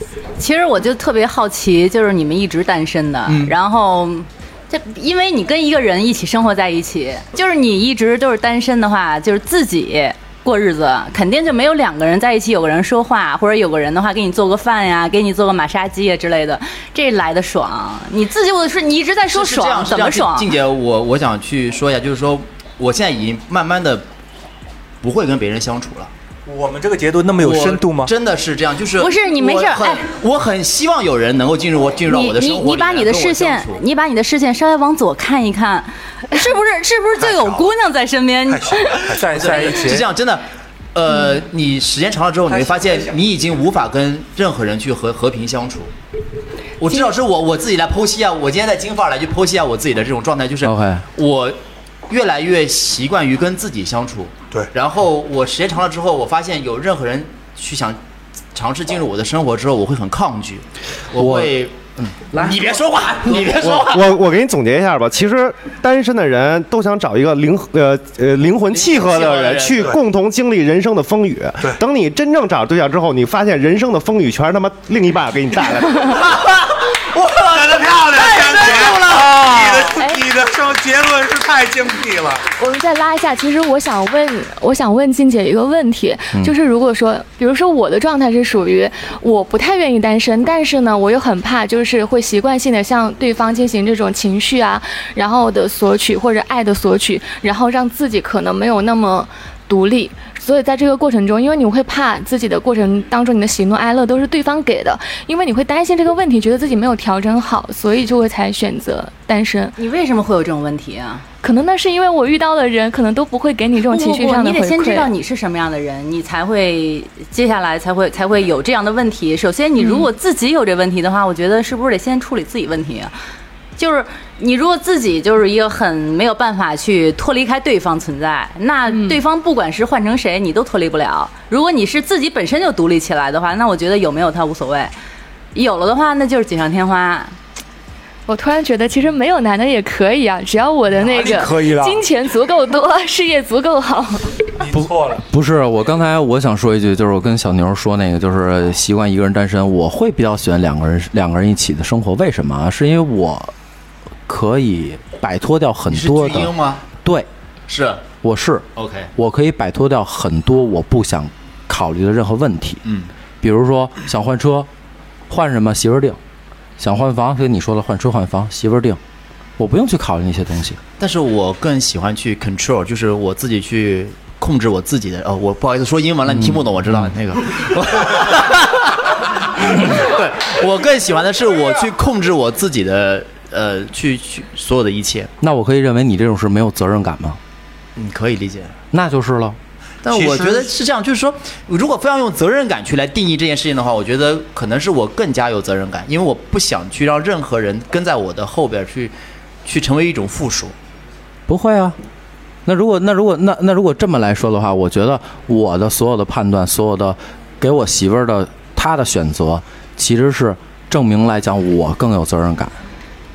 其实我就特别好奇，就是你们一直单身的，嗯然后。这因为你跟一个人一起生活在一起，就是你一直都是单身的话，就是自己过日子，肯定就没有两个人在一起，有个人说话，或者有个人的话给你做个饭呀，给你做个马杀鸡呀之类的，这来的爽。你自己我说你一直在说是这样爽，是怎这样么爽？啊静静姐，我我想去说一下，就是说，我现在已经慢慢的不会跟别人相处了。我们这个节奏那么有我深度吗？真的是这样，就是不是你没事我很哎我很希望有人能够进入我进入到你我的生活你里面你把你的跟我视线相处，你把你的视线稍微往左看一看，是不是是不是就有姑娘在身边？太小了，太小在了在一是这起，样，真的。呃，你时间长了之后，你会发现你已经无法跟任何人去和和平相处。我至少是我我自己来剖析啊，我今天在金发来去剖析啊我自己的这种状态，就是 OK 我越来越习惯于跟自己相处。对然后我时间长了之后，我发现有任何人去想尝试进入我的生活之后，我会很抗拒，我我会。来，你别说话，你别说话。呃我我给你总结一下吧，其实单身的人都想找一个灵呃呃灵魂契契合合的的人人去对共同经历人生的风雨对。等你真正找对象之后，你发现人生的风雨全是他妈另一半给你带来的。我干得漂亮，太江姐深入了。哎你的你的生结论是太精辟了，我们再拉一下，其实我想问，我想问静姐一个问题，就是如果说，比如说我的状态是属于我不太愿意单身，但是呢，我又很怕，就是会习惯性的向对方进行这种情绪啊，然后的索取或者爱的索取，然后让自己可能没有那么独立。所以在这个过程中，因为你会怕自己的过程当中，你的喜怒哀乐都是对方给的，因为你会担心这个问题，觉得自己没有调整好，所以就会才选择单身。你为什么会有这种问题啊？可能那是因为我遇到的人可能都不会给你这种情绪上的不不不回你得先知道馈。你是什么样的人，你才会接下来才会才会有这样的问题。首先，你如嗯果自己有这问题的话，我觉得是不是得先处理自己问题啊？就是你如果自己就是一个很没有办法去脱离开对方存在，那嗯对方不管是换成谁，你都脱离不了。如果你是自己本身就独立起来的话，那我觉得有没有他无所谓，有了的话那就是锦上添花。我突然觉得，其实没有男的也可以啊，只要我的那个可以了嗯金钱足够多，事业足够好。不错了，不是我刚才我想说一句，就是我跟小牛说那个，就是习惯一个人单身，我会比较喜欢两个人两个人一起的生活，为什么啊？是因为我可以摆脱掉很你是多巨婴的，吗？对，是我是 OK。我可以摆脱掉很多我不想考虑的任何问题，嗯，比如说想换车，换什么媳妇儿定；想换房，跟你说了换车换房媳妇儿定，我不用去考虑那些东西。但是我更喜欢去 control，就是我自己去控制我自己的。哦，我不好意思说英文了，你听不懂，我知道那个。对，我更喜欢的是我去控制我自己的，呃，去去所有的一切，那我可以认为你这种是没有责任感吗？你可以理解。那就是了。但其我实觉得是这样，就是说，如果非要用责任感去来定义这件事情的话，我觉得可能是我更加有责任感，因为我不想去让任何人跟在我的后边去，去成为一种附属。不会啊。那如果那如果那那如果这么来说的话，我觉得我的所有的判断，所有的给我媳妇儿的她的选择，其实是证明来讲我更有责任感。